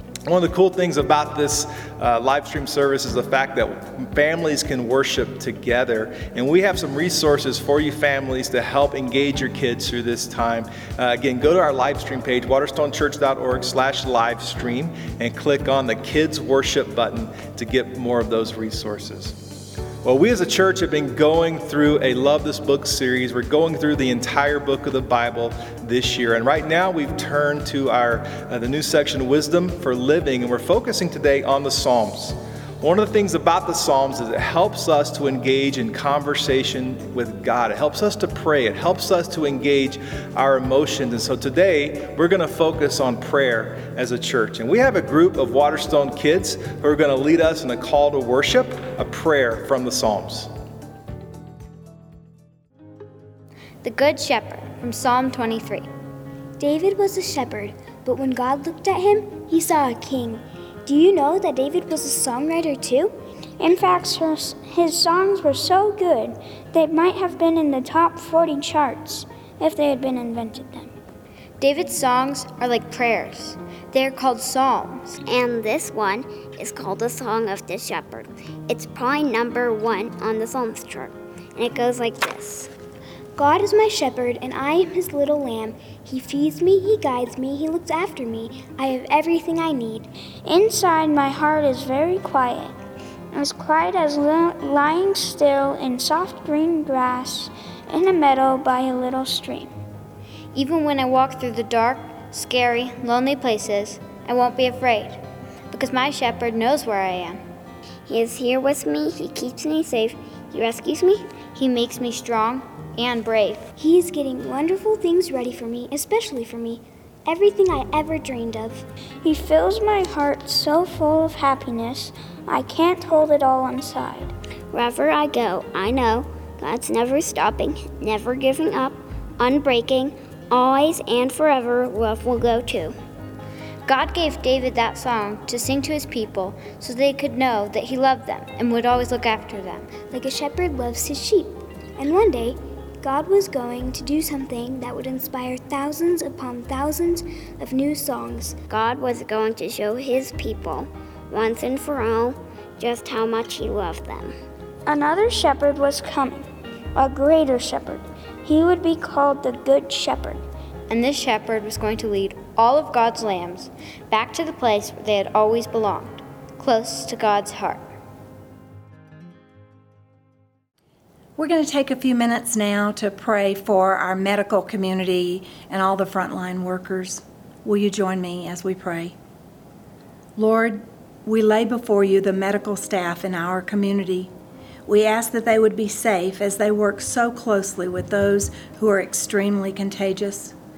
One of the cool things about this uh, live stream service is the fact that families can worship together. And we have some resources for you families to help engage your kids through this time. Uh, again, go to our live stream page, waterstonechurch.org slash live stream, and click on the Kids Worship button to get more of those resources. Well, we as a church have been going through a Love This Book series. We're going through the entire book of the Bible this year. And right now we've turned to our uh, the new section Wisdom for Living and we're focusing today on the Psalms. One of the things about the Psalms is it helps us to engage in conversation with God. It helps us to pray. It helps us to engage our emotions. And so today, we're going to focus on prayer as a church. And we have a group of Waterstone kids who are going to lead us in a call to worship, a prayer from the Psalms. The Good Shepherd from Psalm 23. David was a shepherd, but when God looked at him, he saw a king. Do you know that David was a songwriter too? In fact, his songs were so good they might have been in the top 40 charts if they had been invented then. David's songs are like prayers. They are called psalms. And this one is called the Song of the Shepherd. It's probably number one on the Psalms chart. And it goes like this God is my shepherd, and I am his little lamb. He feeds me, he guides me, he looks after me. I have everything I need. Inside, my heart is very quiet, as quiet as lying still in soft green grass in a meadow by a little stream. Even when I walk through the dark, scary, lonely places, I won't be afraid, because my shepherd knows where I am. He is here with me, he keeps me safe, he rescues me, he makes me strong and brave. He's getting wonderful things ready for me, especially for me. Everything I ever dreamed of. He fills my heart so full of happiness, I can't hold it all inside. Wherever I go, I know God's never stopping, never giving up, unbreaking, always and forever love will go too. God gave David that song to sing to his people so they could know that he loved them and would always look after them. Like a shepherd loves his sheep. And one day, God was going to do something that would inspire thousands upon thousands of new songs. God was going to show his people, once and for all, just how much he loved them. Another shepherd was coming, a greater shepherd. He would be called the Good Shepherd. And this shepherd was going to lead all of God's lambs back to the place where they had always belonged, close to God's heart. We're going to take a few minutes now to pray for our medical community and all the frontline workers. Will you join me as we pray? Lord, we lay before you the medical staff in our community. We ask that they would be safe as they work so closely with those who are extremely contagious.